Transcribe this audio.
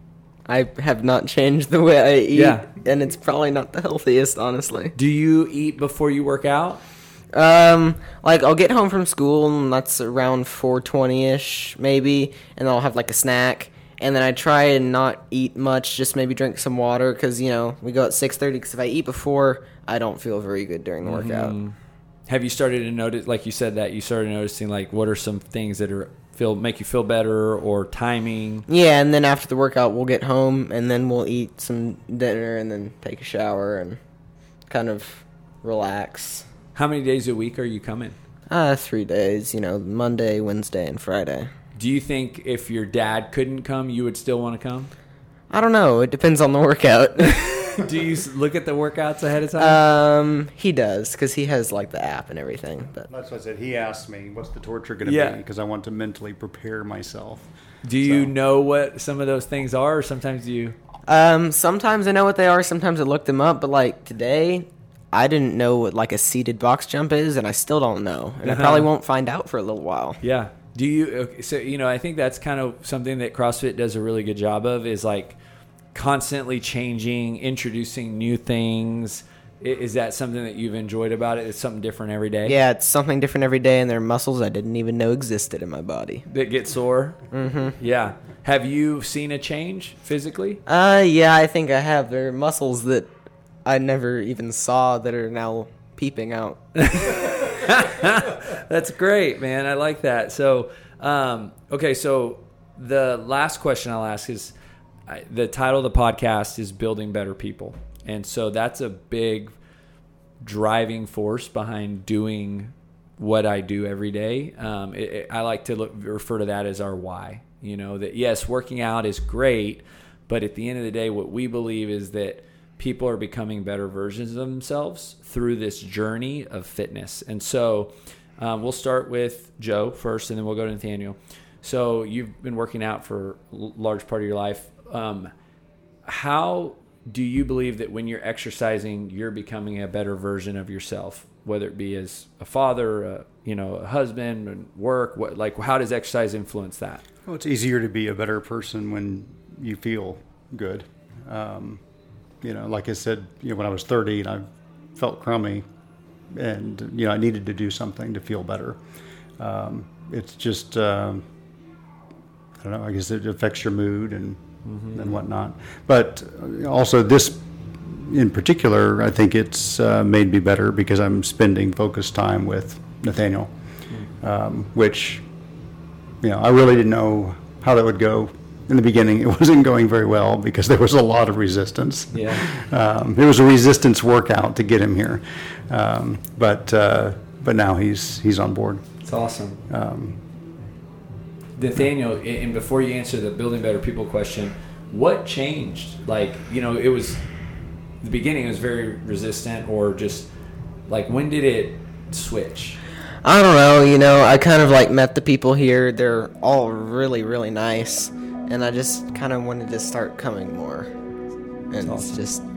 I have not changed the way I eat, Yeah. and it's probably not the healthiest, honestly. Do you eat before you work out? Um, like I'll get home from school, and that's around four twenty ish, maybe, and I'll have like a snack, and then I try and not eat much, just maybe drink some water, because you know we go at six thirty. Because if I eat before, I don't feel very good during the workout. Have you started to notice, like you said, that you started noticing, like what are some things that are feel make you feel better or timing? Yeah, and then after the workout, we'll get home, and then we'll eat some dinner, and then take a shower, and kind of relax. How many days a week are you coming? Uh, three days, you know, Monday, Wednesday, and Friday. Do you think if your dad couldn't come, you would still want to come? I don't know. It depends on the workout. Do you look at the workouts ahead of time? um, he does because he has like the app and everything. But that's what I said. He asked me, "What's the torture going to Yeah. be?" Because I want to mentally prepare myself. Do you so- know what some of those things are, or sometimes you? um, sometimes I know what they are. Sometimes I look them up. But like today, I didn't know what like a seated box jump is, and I still don't know, and I probably won't find out for a little while. Yeah. Do you? So you know, I think that's kind of something that CrossFit does a really good job of is like constantly changing, introducing new things. Is that something that you've enjoyed about it? It's something different every day. Yeah, it's something different every day, and there are muscles I didn't even know existed in my body. That get sore. Mm-hmm. Yeah. Have you seen a change physically? Uh, yeah, I think I have. There are muscles that I never even saw that are now peeping out. That's great, man. I like that. So, um, okay, so the last question I'll ask is I, the title of the podcast is Building Better People. And so that's a big driving force behind doing what I do every day. Um, it, it- I like to look, refer to that as our why. You know, that yes, working out is great, but at the end of the day, what we believe is that people are becoming better versions of themselves through this journey of fitness. And so um, we'll start with Joe first, and then we'll go to Nathaniel. So you've been working out for a large part of your life. Um, how do you believe that when you're exercising, you're becoming a better version of yourself, whether it be as a father, a, you know, a husband, and work? What like how does exercise influence that? Well, it's easier to be a better person when you feel good. Um, you know, like I said, you know, when I was 30 and I felt crummy, and you know, I needed to do something to feel better. Um, it's just, um, I don't know. I guess it affects your mood and and whatnot. But uh, also this in particular, I think it's uh, made me better because I'm spending focused time with Nathaniel, um, which you know, I really didn't know how that would go in the beginning. It wasn't going very well because there was a lot of resistance. Yeah. Um, it was a resistance workout to get him here, um, but uh, but now he's he's on board. It's awesome. Um, Nathaniel, a- and before you answer the building better people question, what changed? Like, you know, it was the beginning It was very resistant, or just like when did it switch? I don't know, you know, I kind of like met the people here. They're all really, really nice. And I just kind of wanted to start coming more. And it's awesome. just,